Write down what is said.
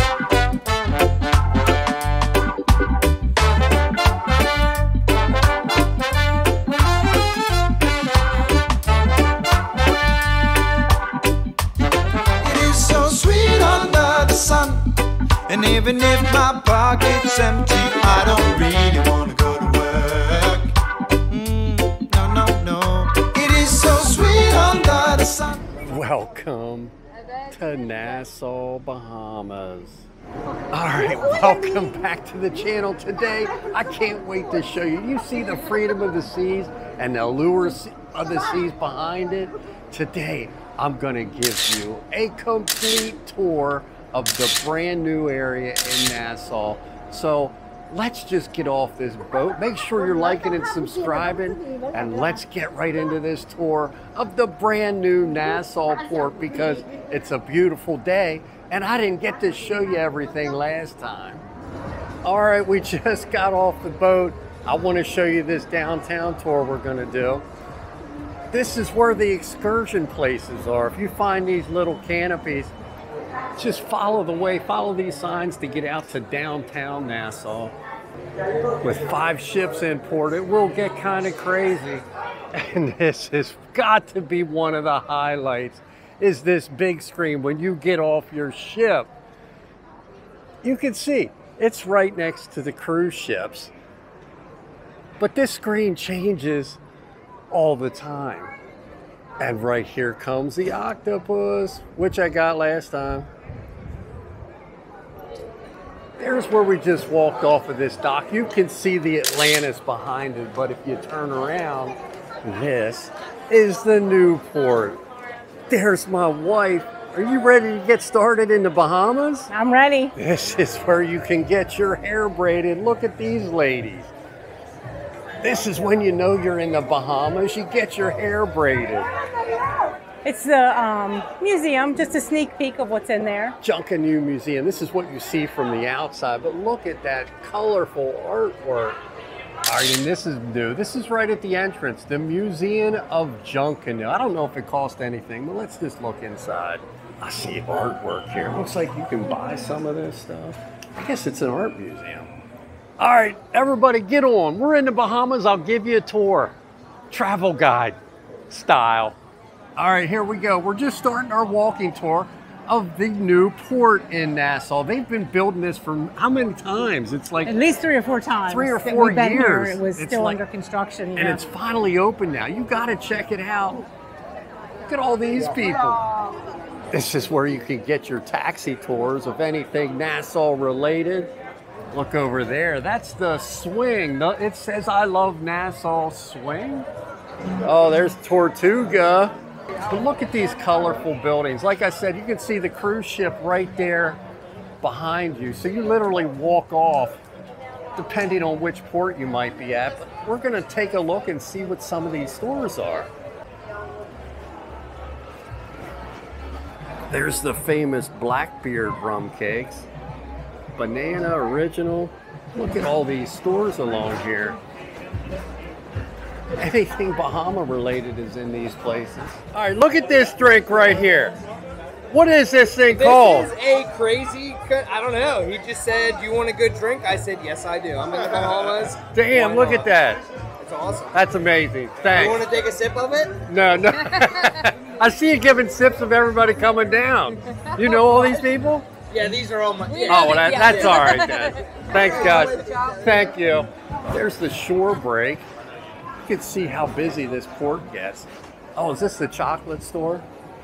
It is so sweet under the sun. And even if my pocket's empty, I don't really want Welcome to Nassau, Bahamas. All right, welcome back to the channel. Today, I can't wait to show you. You see the freedom of the seas and the allure of the seas behind it. Today, I'm going to give you a complete tour of the brand new area in Nassau. So let's just get off this boat. Make sure you're liking and subscribing, and let's get right into this tour of the brand new Nassau port because it's a beautiful day, and I didn't get to show you everything last time. All right, we just got off the boat. I want to show you this downtown tour we're going to do. This is where the excursion places are. If you find these little canopies, just follow the way, follow these signs to get out to downtown Nassau. With five ships in port, it will get kind of crazy. And this has got to be one of the highlights is this big screen when you get off your ship. You can see it's right next to the cruise ships. But this screen changes all the time. And right here comes the octopus, which I got last time. There's where we just walked off of this dock. You can see the Atlantis behind it, but if you turn around, this is the new port. There's my wife. Are you ready to get started in the Bahamas? I'm ready. This is where you can get your hair braided. Look at these ladies. This is when you know you're in the Bahamas. You get your hair braided. It's the um, museum, just a sneak peek of what's in there. Junkanoo Museum. This is what you see from the outside, but look at that colorful artwork. All right, and this is new. This is right at the entrance, the Museum of Junkanoo. I don't know if it cost anything, but let's just look inside. I see artwork here. Looks like you can buy some of this stuff. I guess it's an art museum. All right, everybody get on. We're in the Bahamas. I'll give you a tour. Travel guide style. All right, here we go. We're just starting our walking tour of the new port in Nassau. They've been building this for how many times? It's like At least three or four times. Three or four we've here. years. It was It's still like- under construction. and yeah. it's finally open now. You got to check it out. Look at all these people. This is where you can get your taxi tours of anything Nassau related. Look over there. That's the swing. It says I love Nassau swing. Oh, there's Tortuga. But look at these colorful buildings. Like I said, you can see the cruise ship right there behind you. So you literally walk off depending on which port you might be at. But we're going to take a look and see what some of these stores are. There's the famous Blackbeard rum cakes, banana original. Look at all these stores along here. Anything Bahama related is in these places. All right, look at this drink right here. What is this thing This called? is a crazy. I don't know. He just said, "Do you want a good drink?" I said, "Yes, I do." I'm in the Bahamas. Damn, look at that. It's awesome. That's amazing. Thanks. You Thanks. want to take a sip of it? No, no. I see you giving sips of everybody coming down. You know all these people? Yeah, these are all my. Yeah. Oh, well, that, that's all right then. Thanks, guys. Thank you. There's the shore break. Can see how busy this port gets. Oh, is this the chocolate store?